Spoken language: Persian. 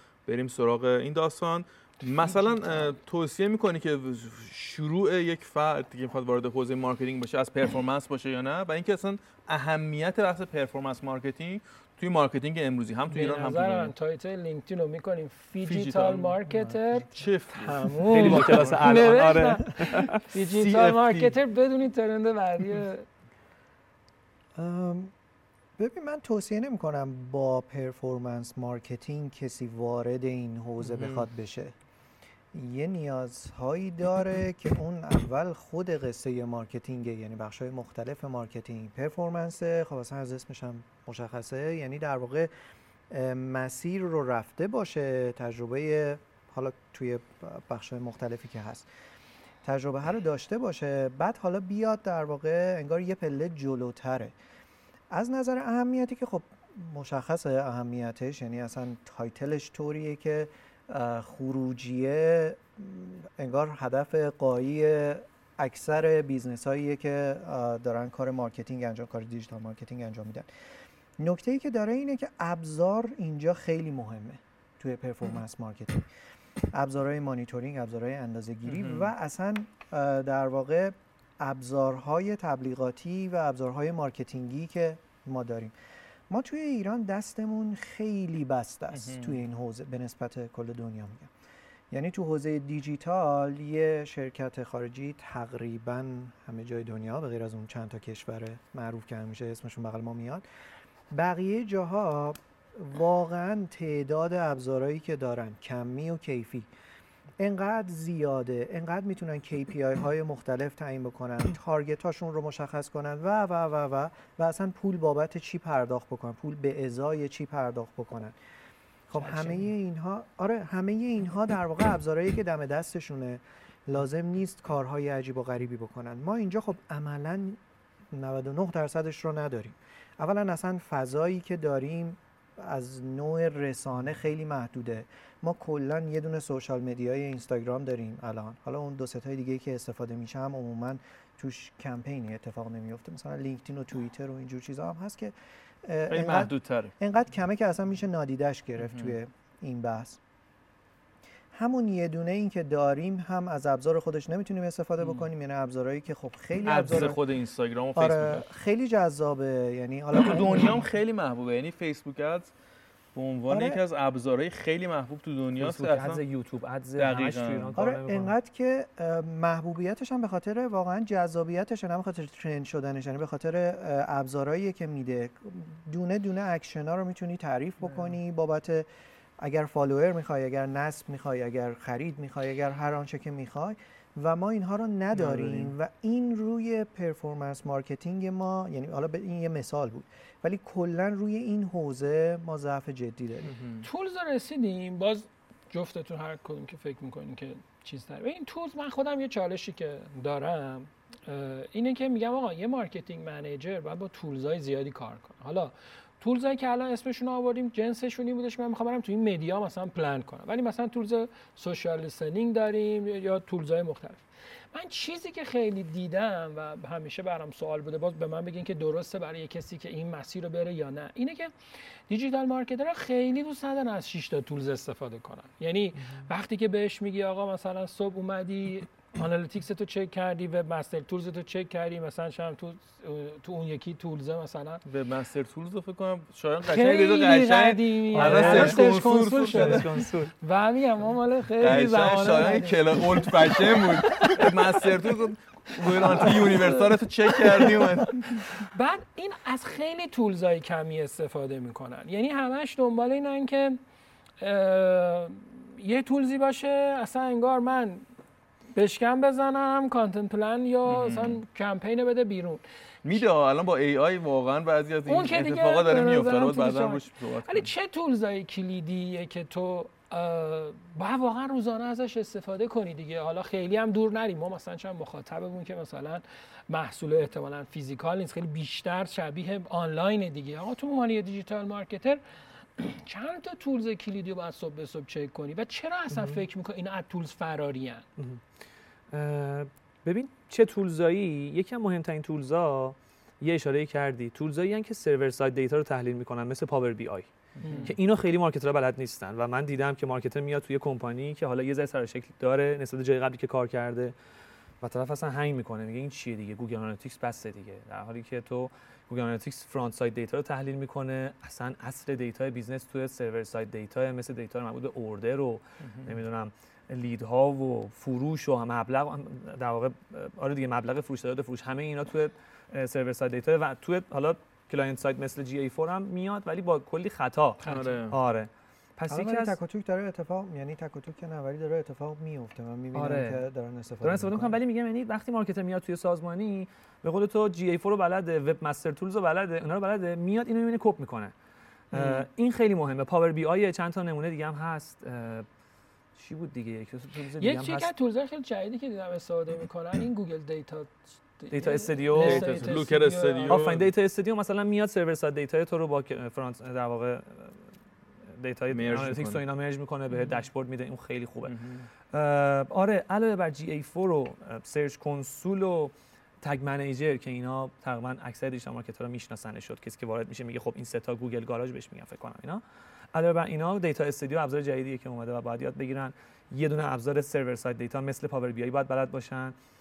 بریم سراغ این داستان. مثلا توصیه می‌کنی که شروع یک فرد که می‌خواد وارد حوزه مارکتینگ باشه از پرفورمنس باشه یا نه؟ و اینکه اصلا اهمیت بحث پرفورمنس مارکتینگ توی مارکتینگ امروزی هم توی ایران هم توی من تایتل لینکدین رو می‌کنیم. فیجیتال مارکتر. چه خیلی با کلاس الان آره. فیجیتال مارکتر بدونید ترند بعدی. ببین من توصیه نمی کنم با پرفورمنس مارکتینگ کسی وارد این حوزه بخواد بشه. یه نیازهایی داره که اون اول خود قصه مارکتینگه یعنی بخش های مختلف مارکتینگ پرفورمنس خب اصلا از اسمش هم مشخصه. یعنی در واقع مسیر رو رفته باشه تجربه حالا توی بخش های مختلفی که هست. تجربه ها رو داشته باشه بعد حالا بیاد در واقع انگار یه پله جلوتره. از نظر اهمیتی که خب مشخصه اهمیتش یعنی اصلا تایتلش طوریه که خروجیه انگار هدف قایی اکثر بیزنس هاییه که دارن کار مارکتینگ انجام کار دیجیتال مارکتینگ انجام میدن. نکته ای که داره اینه که ابزار اینجا خیلی مهمه توی پرفورمنس مارکتینگ ابزارهای مانیتورینگ ابزارهای اندازه‌گیری و اصلا در واقع ابزارهای تبلیغاتی و ابزارهای مارکتینگی که ما داریم. ما توی ایران دستمون خیلی بسته است توی این حوزه به نسبت کل دنیا میگم. یعنی تو حوزه دیجیتال یه شرکت خارجی تقریبا همه جای دنیا به غیر از اون چند تا کشور معروف که همیشه اسمشون بغل ما میاد بقیه جاها واقعا تعداد ابزارهایی که دارن کمی و کیفی. انقدر زیاده انقدر می‌تونن KPI های مختلف تعیین بکنن تارگت هاشون رو مشخص کنن و و و و و اصلا پول بابت چی پرداخت بکنن پول به ازای چی پرداخت بکنن. خب همه اینها آره همه اینها در واقع ابزارهایی که دم دستشونه. لازم نیست کارهای عجیب و غریبی بکنن. ما اینجا خب عملا 99 درصدش رو نداریم. اولا اصلا فضایی که داریم از نوع رسانه خیلی محدوده. ما کلا یه دونه سوشال مدیای اینستاگرام داریم الان. حالا اون دو ستای دیگه که استفاده میشه هم عموما توش کمپینی اتفاق نمیفته مثلا لینکدین و توییتر و اینجور چیزا هم هست که اینقدر کمه که اصلا میشه نادیدش گرفت توی این بحث. همون یه دونه این که داریم هم از ابزار خودش نمی‌تونیم استفاده بکنیم. یعنی ابزارهایی که خب خیلی ابزار خود اینستاگرام و فیسبوک. آره خیلی جذابه. یعنی حالا تو دنیا هم خیلی محبوبه. یعنی فیسبوک ادز به عنوان آره. یکی از ابزارهای خیلی محبوب تو اصلا ادز یوتیوب ادز آره. اینقدر که محبوبیتش هم به خاطر واقعا جذابیتش نه به خاطر ترند شدنش یعنی به خاطر ابزارهایی که میده. دونه دونه اکشنا رو می‌تونی تعریف بکنی بابت اگر فالوور می‌خوای اگر نصب می‌خوای اگر خرید می‌خوای اگر هر آنچه که می‌خوای. و ما اینها رو نداریم. و این روی پرفورمنس مارکتینگ ما یعنی حالا به این یه مثال بود ولی کلا روی این حوزه ما ضعف جدی داریم. تولز رو رسیدیم باز جفتتون هر کدوم که فکر می‌کنین که چیز داره. این تولز من خودم یه چالشی که دارم اینه که میگم آقا یه مارکتینگ منیجر باید با تولز های زیادی کار کنه. حالا تولز هایی که الان اسمشون آوردیم جنسشون این بودش که من می‌خوام برم تو این مدیا مثلا پلان کنم. ولی مثلا تولز سوشال لیسنینگ داریم یا تولز های مختلف. من چیزی که خیلی دیدم و همیشه برام سوال بوده باز به من بگین که درسته برای کسی که این مسیر رو بره یا نه. اینه که دیجیتال مارکترها خیلی دوست ندارن از 6 تا تولز استفاده کنن. یعنی وقتی که بهش میگی آقا مثلا صبح اومدی آنالیتیکس تو چک کردی و مستر تولز تو چک کردی مثلا شام تو تو اون یکی تولزه مثلا به مستر تولز فکر کنم شایان قشنگ دیدو قشنگ الان سرچ کنسول شده. و میگم ما مال خیلی قشنگ زمان شایان کلا اولد فشن بود مستر تولز گویرانتی یونیورسال تو چک کردی اومد بعد این از خیلی تولزای کمی استفاده می‌کنن یعنی همش دنبال اینن که یه تولزی باشه اصلا انگار من بشکم بزنم کانتنت پلن یا اصلا کمپین بده بیرون. میده الان با ای آی واقعا بعضی از این اتفاقا داره میفته رو بعدا روش صحبت ولی. چه تولزای کلیدیه که تو باید واقعا روزانه ازش استفاده کنی دیگه. حالا خیلی هم دور نریم. ما مثلا چند مخاطبمون که مثلا محصول احتمالا فیزیکال نیست خیلی بیشتر شبیه آنلاین دیگه. آقا تو یه دیجیتال مارکتر چند تا تولز کلیدی رو باید صبح به صبح چک کنی؟ و چرا اصلا فکر می‌کنی اینا از تولز فراری هن؟ ببین چه تولزایی یکی از مهمترین تولزا یه اشاره کردی. تولزایی که سرور ساید دیتا رو تحلیل می‌کنن مثل پاور بی آی. که اینا خیلی مارکترها بلد نیستن و من دیدم که مارکتر میاد توی کمپانی که حالا یه ذره سر شکل داره نسبت جای قبلی که کار کرده و طرف اصلا هنگ می‌کنه. میگه این چیه دیگه؟ گوگل آنالیتیکس بسته دیگه. در حالی که تو گوگل آنالیتیکس فرانت ساید دیتا رو تحلیل می‌کنه. اصلا اصل دیتا بیزنس توی سرور ساید دیتا مثل دیتا مربوط به اوردر رو نمی‌دونم لیدها و فروش و مبلغ در واقع آره دیگه مبلغ فروش داده فروش همه اینا توی سرور ساید دیتا و توی حالا کلاینت ساید مثل جی ای 4 هم میاد ولی با کلی خطا. آره. پس یکی ولی از تک و توک داره اتفاق یعنی تک و توک که نه ولی داره اتفاق میفته. من می‌بینم آره. که دارن استفاده دارن استفاده می‌کنم می‌کنن. ولی میگم یعنی وقتی مارکتر میاد توی سازمانی به قول تو جی ای 4 رو بلده وب مستر تولز رو بلده اونا رو بلده میاد اینو می‌بینه کپ می‌کنه. این خیلی مهمه. پاور بی آی چند تا نمونه دیگه هم هست. چی بود دیگه؟ یک تولز دیگه یه هم چیزی که هست. تولز خیلی جدیدی که دیدم استفاده می‌کنن این گوگل دیتا دیتا استودیو. لوکر استودیو. آفرین دیتا استودیو مثلا میاد سرور ساید دیتا تو رو با فرانس در واقع دیتا آنالیتیکس و. اینا مرج می‌کنه به داشبورد میده اون خیلی خوبه. آره علاوه بر جی ای 4 و سرچ کنسول و تگ منیجر که اینا تقریبا اکثر دیجیتال مارکترها می‌شناسن شد. کسی که وارد میشه میگه خب این سه تا گوگل گاراژ بهش میگن فکر کنم اینا. علاوه بر اینا دیتا استودیو ابزار جدیدیه که اومده و باید یاد بگیرن. یه دونه ابزار سرور ساید دیتا مثل پاور بی آی باید بلد باشن.